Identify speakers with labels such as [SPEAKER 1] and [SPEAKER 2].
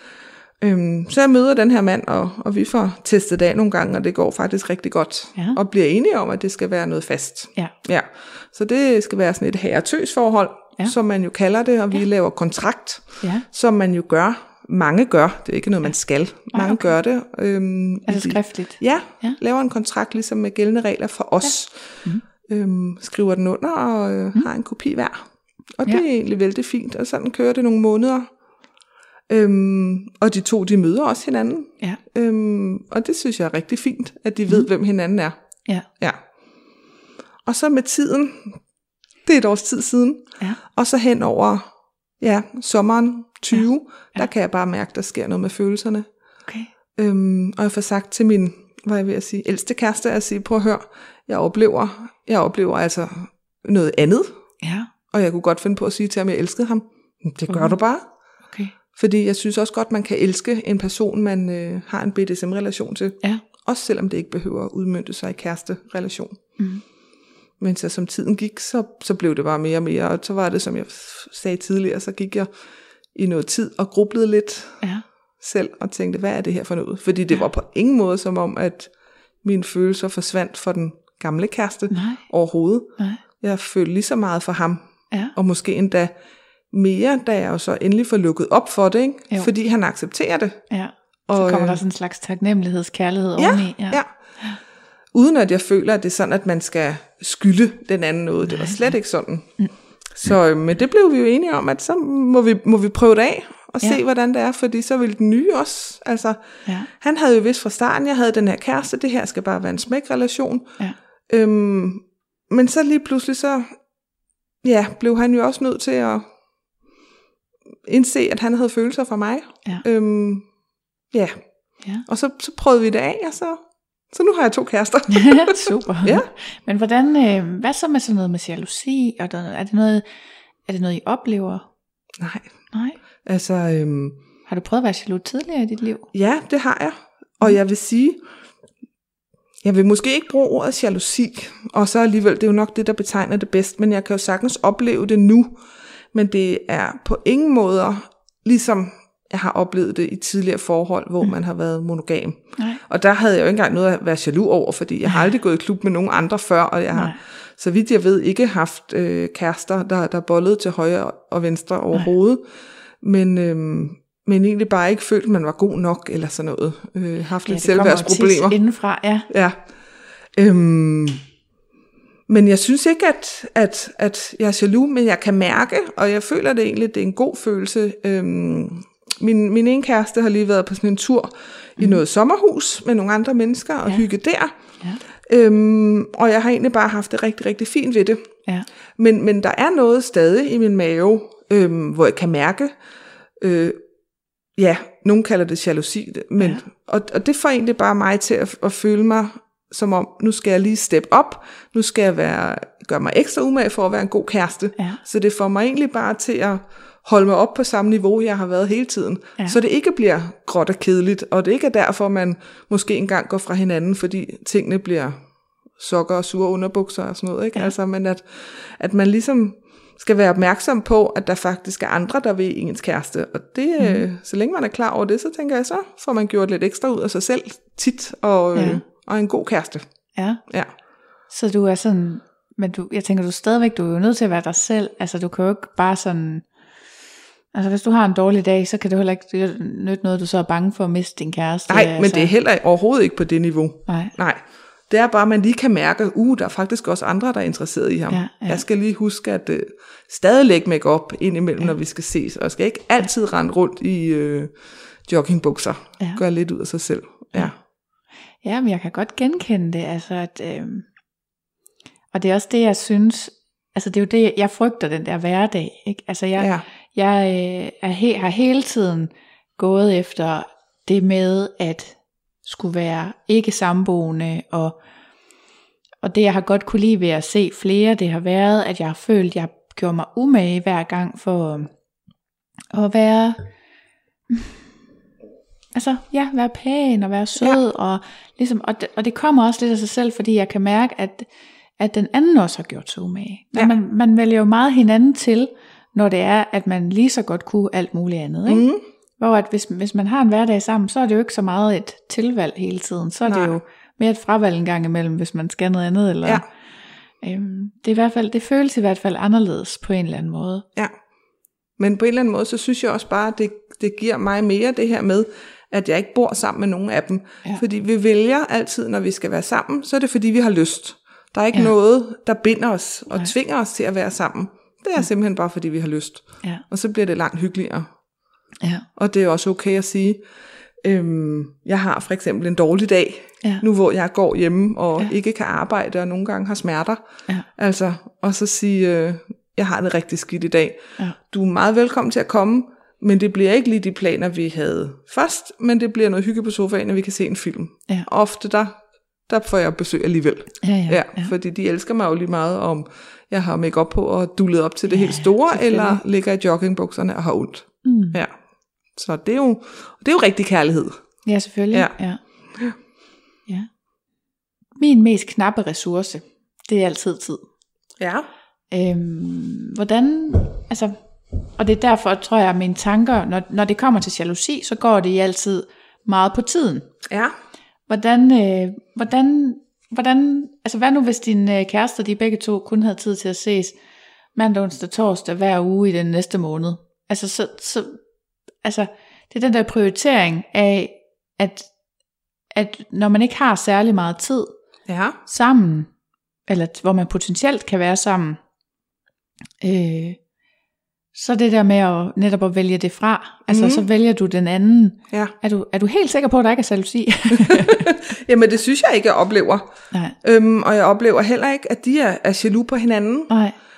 [SPEAKER 1] Øhm, så jeg møder den her mand, og, og vi får testet det af nogle gange, og det går faktisk rigtig godt.
[SPEAKER 2] Ja.
[SPEAKER 1] Og bliver enige om, at det skal være noget fast.
[SPEAKER 2] Ja.
[SPEAKER 1] Ja. Så det skal være sådan et herretøs forhold, ja.
[SPEAKER 2] Ja.
[SPEAKER 1] som man jo kalder det, og vi ja. laver kontrakt,
[SPEAKER 2] Ja.
[SPEAKER 1] som man jo gør. Mange gør. Det er ikke noget, man skal. Mange okay. gør det. Øhm, i
[SPEAKER 2] Altså
[SPEAKER 1] de-
[SPEAKER 2] skriftligt?
[SPEAKER 1] Ja, ja,
[SPEAKER 2] Ja.
[SPEAKER 1] laver en kontrakt ligesom med gældende regler for os. Ja. Mm. Øhm, skriver den under og øh, mm. har en kopi hver. Og det
[SPEAKER 2] Mm-hmm. Ja.
[SPEAKER 1] er egentlig vældig fint, og sådan kører det nogle måneder. Øhm, og de to, de møder også hinanden.
[SPEAKER 2] Ja.
[SPEAKER 1] Øhm, og det synes jeg er rigtig fint, at de ved,
[SPEAKER 2] Mm-hmm.
[SPEAKER 1] mm. hvem hinanden er.
[SPEAKER 2] Ja.
[SPEAKER 1] Ja. Og så med tiden, det er et års tid siden,
[SPEAKER 2] Ja.
[SPEAKER 1] og så hen over ja, sommeren 20, ja. Ja. der kan jeg bare mærke, der sker noget med følelserne.
[SPEAKER 2] Okay.
[SPEAKER 1] Øhm, og jeg får sagt til min, hvad jeg vil sige, ældste kæreste, at sige, prøv at høre, jeg oplever, jeg oplever altså noget andet,
[SPEAKER 2] Ja.
[SPEAKER 1] og jeg kunne godt finde på at sige til ham, at jeg elskede ham. "Men Det gør du bare.
[SPEAKER 2] Okay.
[SPEAKER 1] Fordi jeg synes også godt, man kan elske en person, man øh, har en BDSM-relation til.
[SPEAKER 2] Ja.
[SPEAKER 1] Også selvom det ikke behøver at udmyndte sig i kæresterelation.
[SPEAKER 2] Mm.
[SPEAKER 1] Men så som tiden gik, så, så blev det bare mere og mere, og så var det, som jeg f- sagde tidligere, så gik jeg i noget tid og grublede lidt,
[SPEAKER 2] Ja.
[SPEAKER 1] selv og tænkte, hvad er det her for noget? Fordi det var på ingen måde som om, at mine følelser forsvandt for den gamle kæreste
[SPEAKER 2] Nej.
[SPEAKER 1] overhovedet.
[SPEAKER 2] Nej.
[SPEAKER 1] Jeg følte lige så meget for ham,
[SPEAKER 2] Ja.
[SPEAKER 1] og måske endda mere, da jeg jo så endelig får lukket op for det, ikke?
[SPEAKER 2] Jo.
[SPEAKER 1] fordi han accepterer det.
[SPEAKER 2] Ja.
[SPEAKER 1] Og,
[SPEAKER 2] Så kommer der
[SPEAKER 1] øh,
[SPEAKER 2] sådan en slags taknemmelighedskærlighed
[SPEAKER 1] ja,
[SPEAKER 2] oveni.
[SPEAKER 1] ja. Uden at jeg føler, at det er sådan, at man skal skylde den anden noget. Det var slet ikke sådan. Så øh, men det blev vi jo enige om, at så må vi, må vi prøve det af og ja.
[SPEAKER 2] Ja.
[SPEAKER 1] se, hvordan det er, fordi så ville den nye også. Altså,
[SPEAKER 2] Ja.
[SPEAKER 1] Han havde jo vidst fra starten, jeg havde den her kæreste, det her skal bare være en smækrelation.
[SPEAKER 2] Ja.
[SPEAKER 1] Øhm, men så lige pludselig, så ja, blev han jo også nødt til at indse, at han havde følelser for mig.
[SPEAKER 2] Ja.
[SPEAKER 1] Øhm, ja.
[SPEAKER 2] Ja.
[SPEAKER 1] Og så, så prøvede vi det af, og så, så nu har jeg to kærester.
[SPEAKER 2] Super.
[SPEAKER 1] Ja.
[SPEAKER 2] Men hvordan, øh, hvad så med sådan noget med jalousi? Og der, er, det noget, er det noget, I oplever?
[SPEAKER 1] Nej,
[SPEAKER 2] Nej.
[SPEAKER 1] altså, øhm,
[SPEAKER 2] Har du prøvet at være jaloux tidligere i dit liv?
[SPEAKER 1] ja, det har jeg.
[SPEAKER 2] Mhm.
[SPEAKER 1] Og jeg vil sige, jeg vil måske ikke bruge ordet jalousi, og så alligevel, det er jo nok det, der betegner det bedst, men jeg kan jo sagtens opleve det nu, men det er på ingen måder, ligesom jeg har oplevet det i tidligere forhold, hvor man har været monogam.
[SPEAKER 2] Mm. Nej.
[SPEAKER 1] Og der havde jeg jo ikke engang noget at være jaloux over, fordi jeg har aldrig gået i klub med nogen andre før, og jeg har,
[SPEAKER 2] Nej.
[SPEAKER 1] så vidt jeg ved, ikke haft øh, kærester, der, der bollede til højre og venstre overhovedet. Men, øhm, men egentlig bare ikke følt, at man var god nok, eller sådan noget. Øh, haft lidt selvværdsproblemer.
[SPEAKER 2] tit indenfra, ja.
[SPEAKER 1] Ja. Øhm, men jeg synes ikke, at, at, at jeg er jaloux, men jeg kan mærke, og jeg føler det egentlig, det er en god følelse. Øhm, min, min ene kæreste har lige været på sådan en tur mm. i noget sommerhus med nogle andre mennesker og ja. hygge der.
[SPEAKER 2] Ja.
[SPEAKER 1] Øhm, og jeg har egentlig bare haft det rigtig, rigtig fint ved det.
[SPEAKER 2] Ja.
[SPEAKER 1] Men, men der er noget stadig i min mave, øhm, hvor jeg kan mærke, Øh, ja, nogen kalder det jalousi, det- men, ja. og, og det får egentlig bare mig til at, at føle mig som om, nu skal jeg lige steppe op, nu skal jeg være, gøre mig ekstra umage for at være en god kæreste.
[SPEAKER 2] Ja.
[SPEAKER 1] Så det får mig egentlig bare til at holde mig op på samme niveau, jeg har været hele tiden.
[SPEAKER 2] Ja.
[SPEAKER 1] Så det ikke bliver gråt og kedeligt, og det ikke er derfor, man måske engang går fra hinanden, fordi tingene bliver sokker og sure underbukser og sådan noget. Ikke? Ja. Altså, men at, at man ligesom skal være opmærksom på, at der faktisk er andre, der vil ens kæreste. Og det, mm. øh, så længe man er klar over det, så tænker jeg, så får man gjort lidt ekstra ud af sig selv tit, og, ja.
[SPEAKER 2] Ja.
[SPEAKER 1] øh, og en god kæreste.
[SPEAKER 2] Ja.
[SPEAKER 1] Ja.
[SPEAKER 2] Så du er sådan, men du, jeg tænker, du er stadigvæk, du er jo nødt til at være dig selv. Altså, du kan jo ikke bare sådan, altså hvis du har en dårlig dag, så kan det heller ikke nytte noget, du så er bange for at miste din kæreste.
[SPEAKER 1] Nej,
[SPEAKER 2] altså.
[SPEAKER 1] men det er heller overhovedet ikke på det niveau.
[SPEAKER 2] Nej.
[SPEAKER 1] Nej. Det er bare, at man lige kan mærke, uh, der er faktisk også andre, der er interesseret i ham.
[SPEAKER 2] Ja, ja.
[SPEAKER 1] Jeg skal lige huske at øh, stadig lægge make op indimellem, ja. når vi skal ses. Og jeg skal ikke altid rende rundt i øh, joggingbukser.
[SPEAKER 2] Ja.
[SPEAKER 1] Ja. Gør lidt ud af sig selv. Ja.
[SPEAKER 2] Ja, men jeg kan godt genkende det, altså at, øhm, og det er også det, jeg synes, altså det er jo det, jeg frygter den der hverdag, ikke? Altså jeg,
[SPEAKER 1] Ja.
[SPEAKER 2] jeg øh, er he, har hele tiden gået efter det med at skulle være ikke samboende, og, og det jeg har godt kunne lide ved at se flere, det har været, at jeg har følt, jeg gjorde mig umage hver gang for øh, at være, altså ja, være pæn og være sød, ja. og, ligesom, og, det, og det kommer også lidt af sig selv, fordi jeg kan mærke, at, at den anden også har gjort sig umage. Men
[SPEAKER 1] Ja.
[SPEAKER 2] ja. man, man vælger jo meget hinanden til, når det er, at man lige så godt kunne alt muligt andet. Ikke?
[SPEAKER 1] Mm.
[SPEAKER 2] Hvor at hvis, hvis man har en hverdag sammen, så er det jo ikke så meget et tilvalg hele tiden. Så er Nej.
[SPEAKER 1] Nej.
[SPEAKER 2] det jo mere et fravalg en gang imellem, hvis man skal noget andet. Eller,
[SPEAKER 1] Ja.
[SPEAKER 2] øhm, det, er i hvert fald, det føles i hvert fald anderledes på en eller anden måde.
[SPEAKER 1] Ja. Men på en eller anden måde, så synes jeg også bare, at det, det giver mig mere det her med, at jeg ikke bor sammen med nogen af dem.
[SPEAKER 2] Ja.
[SPEAKER 1] Ja. Fordi vi vælger altid, når vi skal være sammen, så er det fordi, vi har lyst. Der er ikke
[SPEAKER 2] Ja.
[SPEAKER 1] ja. noget, der binder os og
[SPEAKER 2] Nej.
[SPEAKER 1] Nej. Mm. tvinger os til at være sammen. Det er simpelthen bare fordi, vi har lyst.
[SPEAKER 2] Ja.
[SPEAKER 1] Og så bliver det langt hyggeligere.
[SPEAKER 2] Ja.
[SPEAKER 1] Og det er også okay at sige, øhm, jeg har for eksempel en dårlig dag,
[SPEAKER 2] Ja.
[SPEAKER 1] nu hvor jeg går hjemme og ja. ikke kan arbejde og nogle gange har smerter.
[SPEAKER 2] Ja.
[SPEAKER 1] Altså, og så sige, øh, jeg har det rigtig skidt i dag.
[SPEAKER 2] Ja.
[SPEAKER 1] Du er meget velkommen til at komme, men det bliver ikke lige de planer, vi havde først, men det bliver noget hygge på sofaen, og vi kan se en film.
[SPEAKER 2] Ja.
[SPEAKER 1] Ofte der, der får jeg besøg alligevel.
[SPEAKER 2] Ja, ja,
[SPEAKER 1] Ja,
[SPEAKER 2] ja.
[SPEAKER 1] fordi de elsker mig jo lige meget, om jeg har make op på og dullet op til det helt store, eller ligger i joggingbukserne og har ondt.
[SPEAKER 2] Mm.
[SPEAKER 1] Ja. Så det er jo, det er jo rigtig kærlighed.
[SPEAKER 2] Ja, selvfølgelig.
[SPEAKER 1] Ja.
[SPEAKER 2] Ja. ja. Min mest knappe ressource, det er altid tid.
[SPEAKER 1] Ja.
[SPEAKER 2] Øhm, hvordan, altså, og det er derfor, tror jeg, at mine tanker, når, når det kommer til jalousi, så går det i altid meget på tiden.
[SPEAKER 1] Ja.
[SPEAKER 2] Hvordan, øh, hvordan, hvordan, altså hvad nu hvis dine øh, kærester, de begge to kun havde tid til at ses mandag, onsdag, torsdag hver uge i den næste måned? Altså, så, så, altså det er den der prioritering af, at, at når man ikke har særlig meget tid,
[SPEAKER 1] Ja.
[SPEAKER 2] sammen, eller t- hvor man potentielt kan være sammen, øh, så det der med at, netop at vælge det fra, altså mm.
[SPEAKER 1] Mhm.
[SPEAKER 2] så vælger du den anden.
[SPEAKER 1] Ja.
[SPEAKER 2] Er du, er du helt sikker på, at der ikke er jalousi?
[SPEAKER 1] Jamen det synes jeg ikke, jeg oplever.
[SPEAKER 2] nej,
[SPEAKER 1] Øhm, og jeg oplever heller ikke, at de er, er jaloux på hinanden.
[SPEAKER 2] nej.